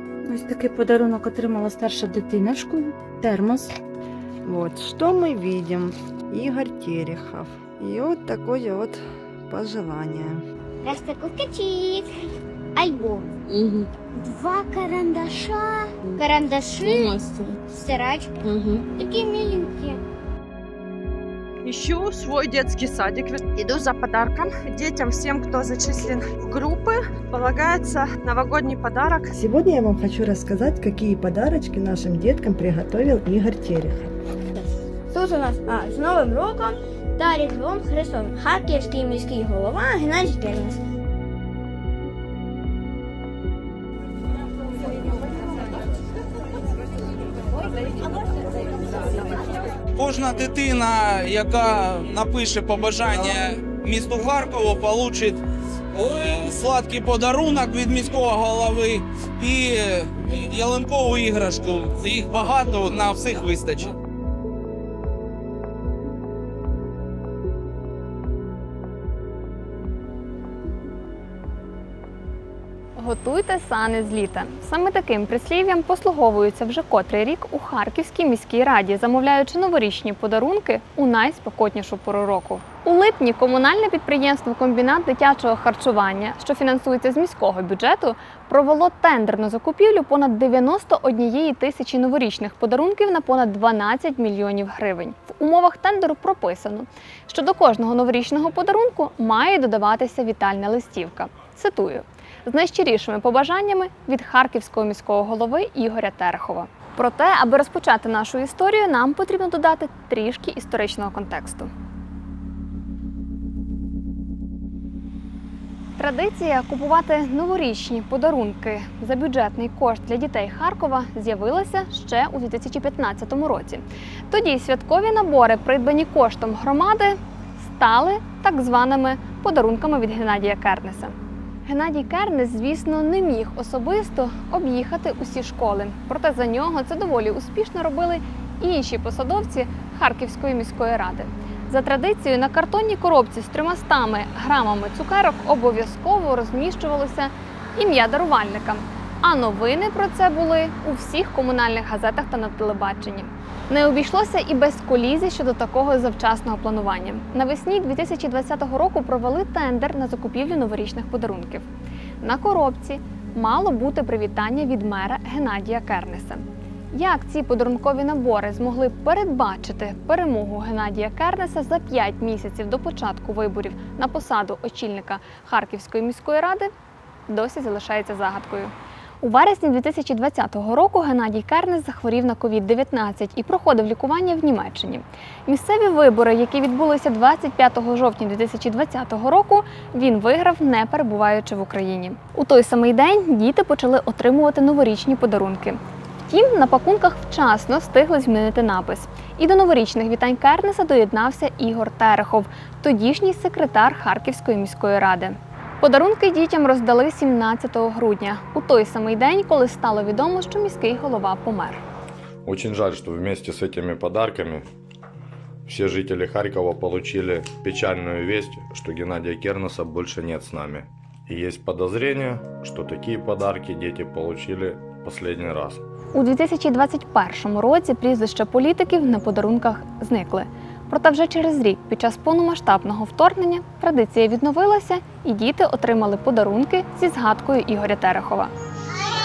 Ось такий подарунок отримала старша дитина в. Термос. Вот, что мы видим? Игорь Терехов. И вот такое вот пожелание. Раста. альбом. Угу. Два карандаша. Карандаши. Стирачки. Угу. Такие миленькие. Ищу свой детский садик. Иду за подарком. Детям, всем, кто зачислен в группы, полагается новогодний подарок. Сегодня я вам хочу рассказать, какие подарочки нашим деткам приготовил Игорь Терех. Тут у нас а, с Новым роком та Різдвом Христом. Харківський міський голова Геннадій Кернес. Кожна дитина, яка напише побажання місту Харкову, получить е, сладкий подарунок від міського голови і ялинкову іграшку. Їх багато, на всіх вистачить. Готуйте сани з літа. Саме таким прислів'ям послуговуються вже котрий рік у Харківській міській раді, замовляючи новорічні подарунки у найспекотнішу пору року. У липні комунальне підприємство Комбінат дитячого харчування, що фінансується з міського бюджету, провело тендер на закупівлю понад 91 тисячі новорічних подарунків на понад 12 мільйонів гривень. В умовах тендеру прописано, що до кожного новорічного подарунку має додаватися вітальна листівка. Цитую з найщирішими побажаннями від харківського міського голови Ігоря Терехова. Проте, аби розпочати нашу історію, нам потрібно додати трішки історичного контексту. Традиція купувати новорічні подарунки за бюджетний кошт для дітей Харкова з'явилася ще у 2015 році. Тоді святкові набори, придбані коштом громади, стали так званими подарунками від Геннадія Кернеса. Геннадій Кернес, звісно, не міг особисто об'їхати усі школи. Проте за нього це доволі успішно робили інші посадовці Харківської міської ради. За традицією, на картонній коробці з 300 грамами цукерок обов'язково розміщувалося ім'я дарувальника. А новини про це були у всіх комунальних газетах та на телебаченні. Не обійшлося і без колізій щодо такого завчасного планування. Навесні 2020 року провели тендер на закупівлю новорічних подарунків. На коробці мало бути привітання від мера Геннадія Кернеса. Як ці подарункові набори змогли передбачити перемогу Геннадія Кернеса за 5 місяців до початку виборів на посаду очільника Харківської міської ради, досі залишається загадкою. У вересні 2020 року Геннадій Кернес захворів на COVID-19 і проходив лікування в Німеччині. Місцеві вибори, які відбулися 25 жовтня 2020 року, він виграв, не перебуваючи в Україні. У той самий день діти почали отримувати новорічні подарунки. Втім, на пакунках вчасно встигли змінити напис. І до новорічних вітань Кернеса доєднався Ігор Терехов, тодішній секретар Харківської міської ради. Подарунки дітям роздали 17 грудня, у той самий день, коли стало відомо, що міський голова помер. Очень жаль, что вместе с этими подарками все жители Харькова получили печальную весть, что Геннадия Кернеса больше нет с нами. И есть подозрение, что такие подарки дети получили последний раз. У 2021 році прізвища політиків на подарунках зникли. Проте вже через рік, під час повномасштабного вторгнення, традиція відновилася, і діти отримали подарунки зі згадкою Ігоря Терехова.